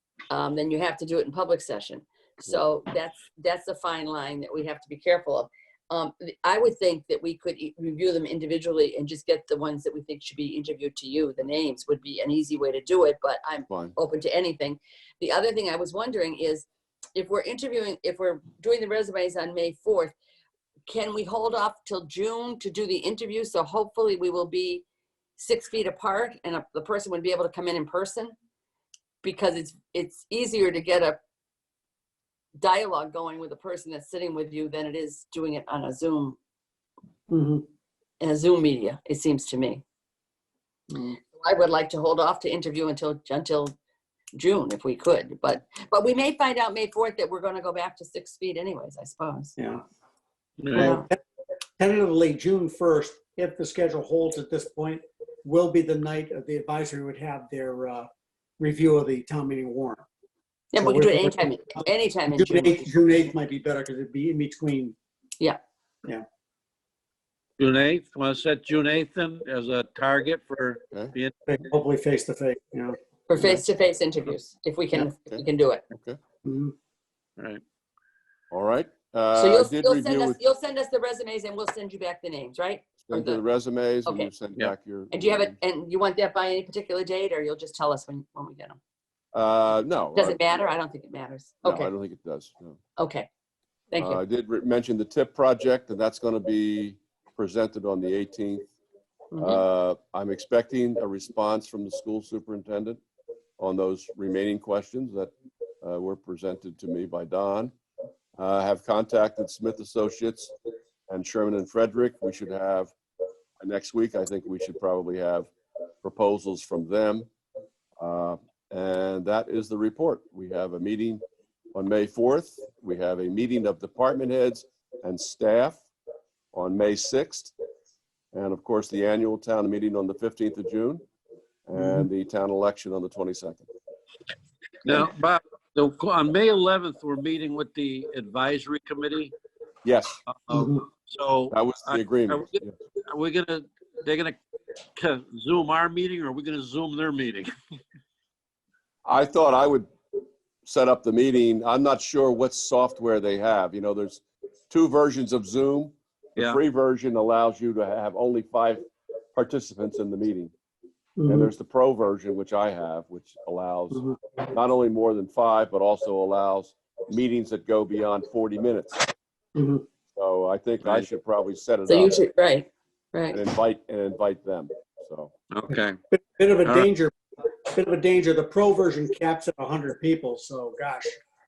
um, then you have to do it in public session. So that's, that's a fine line that we have to be careful of. Um, th- I would think that we could e- review them individually and just get the ones that we think should be interviewed to you. The names would be an easy way to do it, but I'm Fine. open to anything. The other thing I was wondering is if we're interviewing, if we're doing the resumes on May 4th, can we hold off till June to do the interview? So hopefully we will be six feet apart and a- the person would be able to come in in person? Because it's, it's easier to get a dialogue going with the person that's sitting with you than it is doing it on a Zoom, Mhm. in a Zoom media, it seems to me. I would like to hold off to interview until, until June if we could, but, but we may find out May 4th that we're gonna go back to six feet anyways, I suppose. Yeah. Yeah. Well, Tentatively, June 1st, if the schedule holds at this point, will be the night of the advisory would have their uh, review of the town meeting warrant. Yeah, So we can do it we're- anytime, anytime in June June. 8th, June 8th might be better because it'd be in between. June 8th, want to set June 8th then as a target for Okay. being, Hopefully face to face, you know. For face-to-face interviews, if we can, if we can do it. Mhm. right, All right. So Uh, I you'll, did you'll send review us, with, you'll send us the resumes and we'll send you back the names, right? send the- the resumes and okay. you send Yeah. back your. And do you have it, and you want that by any particular date, or you'll just tell us when, when we get them? Uh, no. Does I- it matter? I don't think it matters. No, I Okay, don't think it does. no. okay. Thank Uh, you. I did re- mention the TIP project and that's going to be presented on the 18th. Mhm. Uh, I'm expecting a response from the school superintendent on those remaining questions that uh, were presented to me by Don. Uh, I have contacted Smith Associates and Sherman and Frederick. We should have, next week, I think we should probably have proposals from them. Uh, And that is the report. We have a meeting on May 4th. We have a meeting of department heads and staff on May 6th. And of course, the annual town meeting on the 15th of June Mm-hmm. and the town election on the 22nd. now, Bob, so on May 11th, we're meeting with the advisory committee. Yes, Uh, Mhm. So that was the agreement. I- are we gonna, they're gonna ca- Zoom our meeting or are we gonna Zoom their meeting? I thought I would set up the meeting. I'm not sure what software they have. You know, there's two versions of Zoom. The Yeah. free version allows you to have only five participants in the meeting. And Mhm. there's the pro version, which I have, which allows Mhm. not only more than five, but also allows meetings that go beyond 40 minutes. Mhm. So I think I Right. should probably set it So you up should, right, uh, and right. invite, and invite them, so. Okay, Bit bit of a All right. danger, bit of a danger. The pro version caps at 100 people, so gosh.